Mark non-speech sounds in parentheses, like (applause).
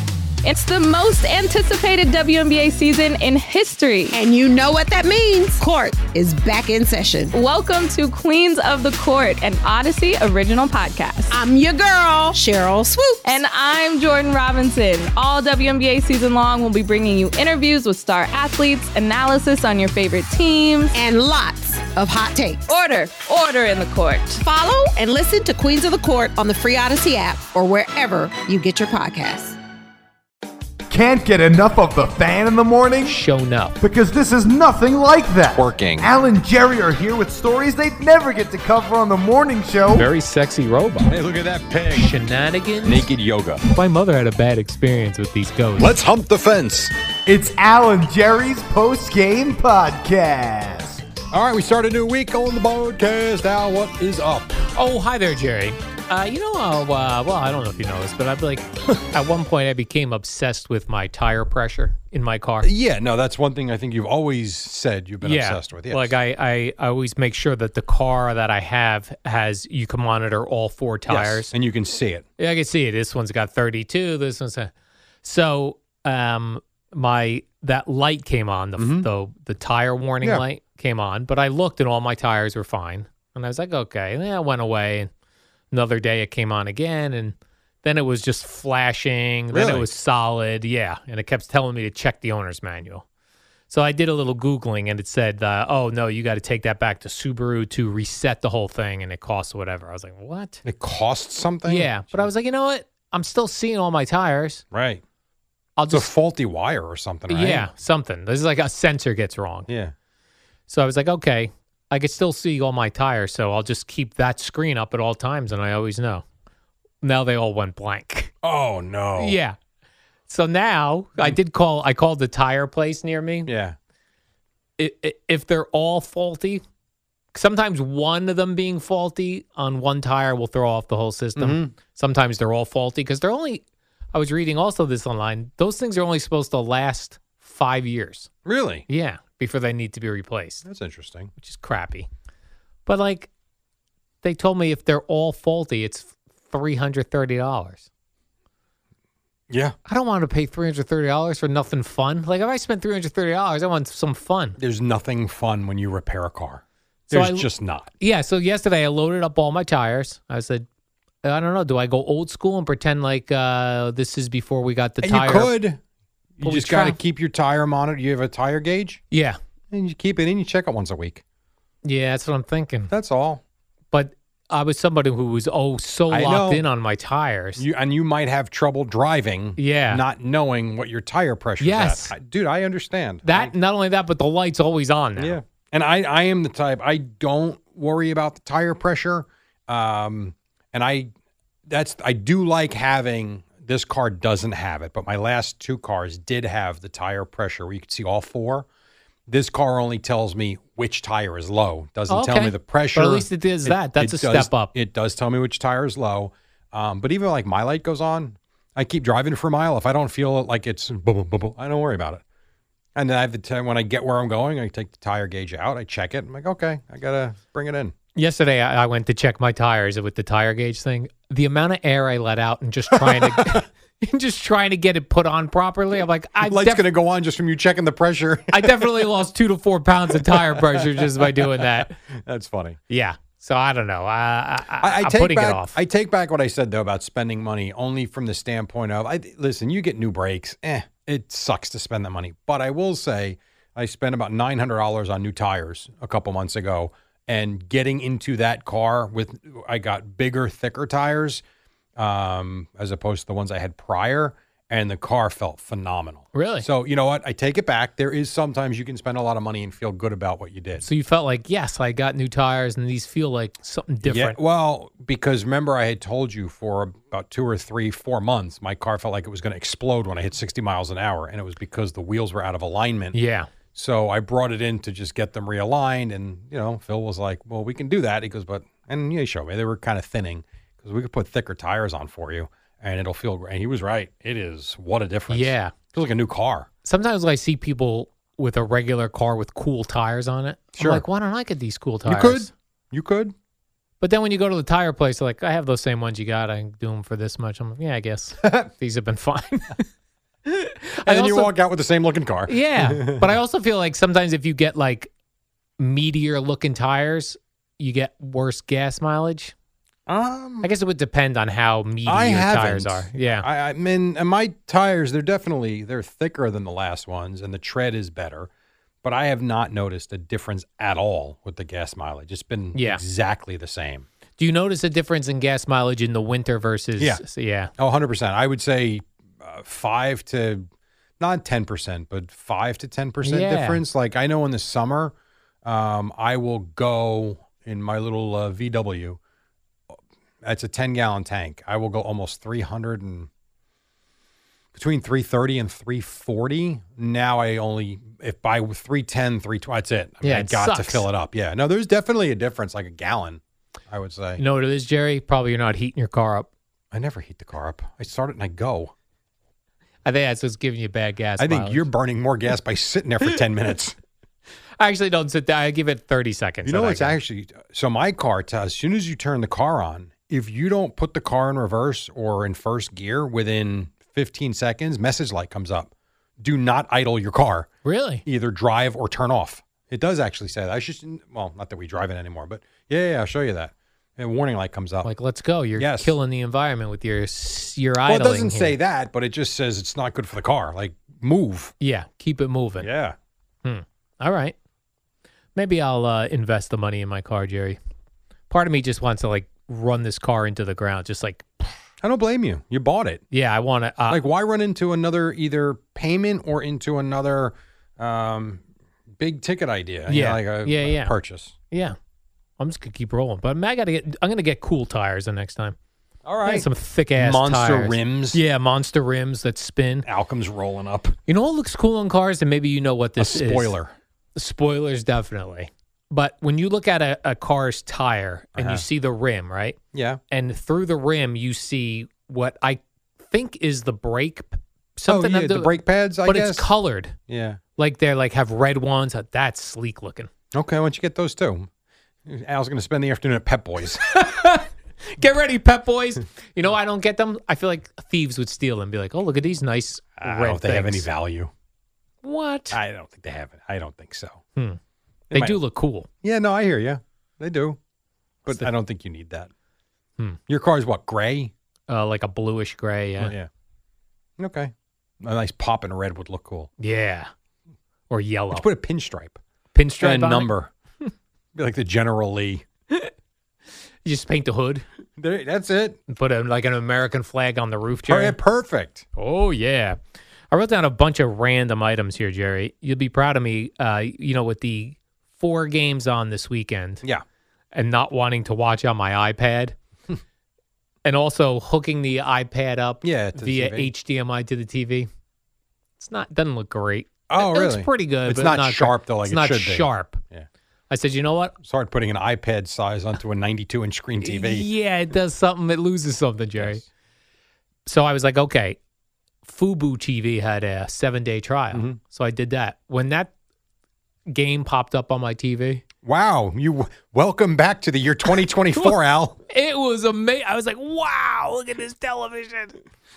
It's the most anticipated WNBA season in history. And you know what that means. Court is back in session. Welcome to Queens of the Court, an Odyssey original podcast. I'm your girl, Cheryl Swoop. And I'm Jordan Robinson. All WNBA season long, we'll be bringing you interviews with star athletes, analysis on your favorite teams, and lots of hot takes. Order, order in the court. Follow and listen to Queens of the Court on the free Odyssey app or wherever you get your podcasts. Can't get enough of the fan in the morning? Shown up. Because this is nothing like that. Working. Al and Jerry are here with stories they'd never get to cover on the morning show. Very sexy robot. Hey, look at that pig. Shenanigans. Naked yoga. My mother had a bad experience with these ghosts. Let's hump the fence. It's Al and Jerry's post game podcast. All right, we start a new week on the podcast. Al, what is up? Oh, hi there, Jerry. Uh, you know, uh, uh, well, I don't know if you know this, but I'd be like, (laughs) at one point, I became obsessed with my tire pressure in my car. Yeah, no, that's one thing I think you've always said you've been yeah, obsessed with. Yes. like I, I, I always make sure that the car that I have has you can monitor all four Yes, tires. and you can see it. Yeah, I can see it. This one's got 32. This one's a... so um my that light came on the the the tire warning Mm-hmm. Yeah. light came on, but I looked and all my tires were fine, and I was like, okay, and then it went away. And another day it came on again, and then it was just flashing. Then Really? it was solid, yeah, and it kept telling me to check the owner's manual. So I did a little googling, and it said, uh, "Oh no, you got to take that back to Subaru to reset the whole thing, and it costs whatever." I was like, "What?" It costs something. Yeah, but I was like, you know what? I'm still seeing all my tires. right. I'll It's a just faulty wire or something, right? yeah something. This is like a sensor gets wrong. Yeah. So I was like, okay, I could still see all my tires, so I'll just keep that screen up at all times, and I always know. Now they all went blank. Oh Hmm. no. (laughs) Yeah. So now I did call. I called the tire place near me. Yeah. I- i- If they're all faulty, sometimes one of them being faulty on one tire will throw off the whole system. Sometimes they're all faulty because they're only. I was reading also this online. Those things are only supposed to last five years. Really? Yeah, before they need to be replaced, That's interesting. which is crappy. But like, they told me if they're all faulty, it's three hundred thirty dollars. Yeah. I don't want to pay three hundred thirty dollars for nothing fun. Like if I spent three hundred thirty dollars, I want some fun. There's nothing fun when you repair a car. So There's I- just not. Yeah. So yesterday I loaded up all my tires. I said, I don't know. Do I go old school and pretend like uh, this is before we got the and tire? you could. You Well, we just got to try. keep your tire monitor. You have a tire gauge, Yeah. and you keep it in. You check it once a week. Yeah, that's what I'm thinking. That's all. But I was somebody who was oh so I locked know. in on my tires. You and you might have trouble driving. Yeah. Not knowing what your tire pressure Yes. is. At. I- Dude, I understand. that not only that, but the light's always on now. yeah. And I I am the type I don't worry about the tire pressure. Um and I that's I do like having this car doesn't have it, but my last two cars did have the tire pressure where you could see all four. This car only tells me which tire is low. Doesn't tell Okay. me the pressure. But at least it is that. That's a does- step up. It does tell me which tire is low. Um, but even like my light goes on, I keep driving for a mile. If I don't feel like it's, boom, boom, boom, boom, I don't worry about it. And then I have the time when I get where I'm going, I take the tire gauge out, I check it. I'm like, okay, I gotta bring it in. Yesterday, I I went to check my tires with the tire gauge thing. The amount of air I let out and just trying (laughs) to, (laughs) and just trying to get it put on properly. I'm like, I, Light's def- gonna go on just from you checking the pressure. (laughs) I definitely lost two to four pounds of tire pressure just by doing (laughs) that. That's funny. Yeah. So I don't know. I, I, I, I, I am take putting back, it off. I take back what I said though about spending money only from the standpoint of I listen, you get new brakes. Eh, it sucks to spend that money. But I will say I spent about nine hundred dollars on new tires a couple months ago. And getting into that car with I got bigger, thicker tires, um, as opposed to the ones I had prior. and the car felt phenomenal. Really? So you know what? I take it back. There is sometimes you can spend a lot of money and feel good about what you did. So you felt like, yes, I got new tires and these feel like something different. Yeah, well, because remember I had told you for about two or three, four months, my car felt like it was going to explode when I hit 60 miles an hour, and it was because the wheels were out of alignment. Yeah. So I brought it in to just get them realigned, and you know, Phil was like, "Well, we can do that." He goes, "But," and he showed me they were kind of thinning because we could put thicker tires on for you, and it'll feel. great. And he was right. It is what a difference. Yeah. feels like a new car. Sometimes I see people with a regular car with cool tires on it. Sure. I'm like, why don't I get these cool tires? You could, you could. But then when you go to the tire place, they're like, I have those same ones you got. I can do them for this much. I'm like, yeah, I (laughs) guess these have been fine. (laughs) And then you walk out with the same looking car. Yeah. (laughs) but I also feel like sometimes if you get like meteor looking tires, you get worse gas mileage. Um, I guess it would depend on how meteor I haven't. tires are. Yeah. I, I mean, and my tires, they're definitely, they're thicker than the last ones and the tread is better, but I have not noticed a difference at all with the gas mileage. It's been Yeah. exactly the same. Do you notice a difference in gas mileage in the winter versus? Yeah. so- yeah. Oh, 100%. I would say uh, five to, not 10%, but five to 10% Yeah. difference. Like I know in the summer, um, I will go in my little uh, VW. It's a 10 gallon tank. I will go almost 300 and between 330 and 340. Now I only, if by 310, 320, that's it. I, mean, Yeah, I it got to sucks. fill it up. Yeah. No, there's definitely a difference, like a gallon, I would say. You know what it is, Jerry? Probably you're not heating your car up. I never heat the car up. I start it and I go. I think that's what's giving you bad gas. I think mileage. you're burning more gas by sitting there for (laughs) 10 minutes. I actually don't sit down. I give it 30 seconds. You know I what's think. actually so my car t- as soon as you turn the car on, if you don't put the car in reverse or in first gear within 15 seconds, message light comes up. Do not idle your car. Really? Either drive or turn off. It does actually say that. I should well, not that we drive it anymore, but yeah, yeah, I'll show you that. And warning light comes up. Like, let's go. You're Yes. killing the environment with your s- your well, it idling. doesn't here. say that, but it just says it's not good for the car. Like move. Yeah, keep it moving. Yeah. All right. Maybe I'll uh, invest the money in my car, Jerry. Part of me just wants to like run this car into the ground. Just like, I don't blame you. You bought it. yeah, I want to. Uh, like why run into another either payment or into another um big ticket idea you know, Yeah. like a, Yeah, a yeah. purchase yeah, I'm just gonna keep rolling. But I gotta get. I'm gonna get cool tires the next time. all I right got some thick (laughs) ass monster tires. rims Yeah, monster rims that spin. alchem's rolling up You know what looks cool on cars, and maybe you know what a this is. spoiler Spoilers, definitely. But when you look at a, a car's tire and Uh-huh. you see the rim, right? yeah and through the rim you see what I think is the brake p- something oh, of yeah, the brake pads i but guess it's colored. yeah Like they're like have red ones. Uh, That's sleek looking. okay why don't you get those too al's gonna spend the afternoon at (laughs) pep boys Get ready, Pep Boys. you know I don't get them. I feel like thieves would steal them. and Be like, oh look at these nice i don't red know if they have any things." (laughs) value What? i don't think they have it i don't think so they might- do look cool. yeah no i hear you they do but i don't think you need that Hmm. your car's what gray Uh, like a bluish gray. uh, Yeah. Yeah. Okay. A nice pop in red would look cool. Yeah. Or yellow. Let's put a pinstripe. Pinstripe and on it. number. (laughs) Be like the General Lee. You just paint the hood There, that's it. and put a, like an American flag on the roof. Per- Jerry. perfect. Oh yeah, I wrote down a bunch of random items here, Jerry. You'll be proud of me. Uh, you know, with the four games on this weekend Yeah. and not wanting to watch on my (laughs) iPad, and also hooking the iPad up Yeah, to the via TV. HDMI to the TV. It's not doesn't look great. Oh, it looks really? pretty good. It's but not great. sharp, though, like it's it not should be. sharp. Yeah. I said, you know what? Start putting an iPad size onto a 92 inch screen (laughs) TV. Yeah, it does something. It loses something, Jerry. Yes. So I was like, okay, Fubu TV had a seven day trial. Mm-hmm. So I did that. When that game popped up on my TV, Wow. You welcome back to the year (laughs) 2024, Al. it was amazing. I was like, wow, look at this television.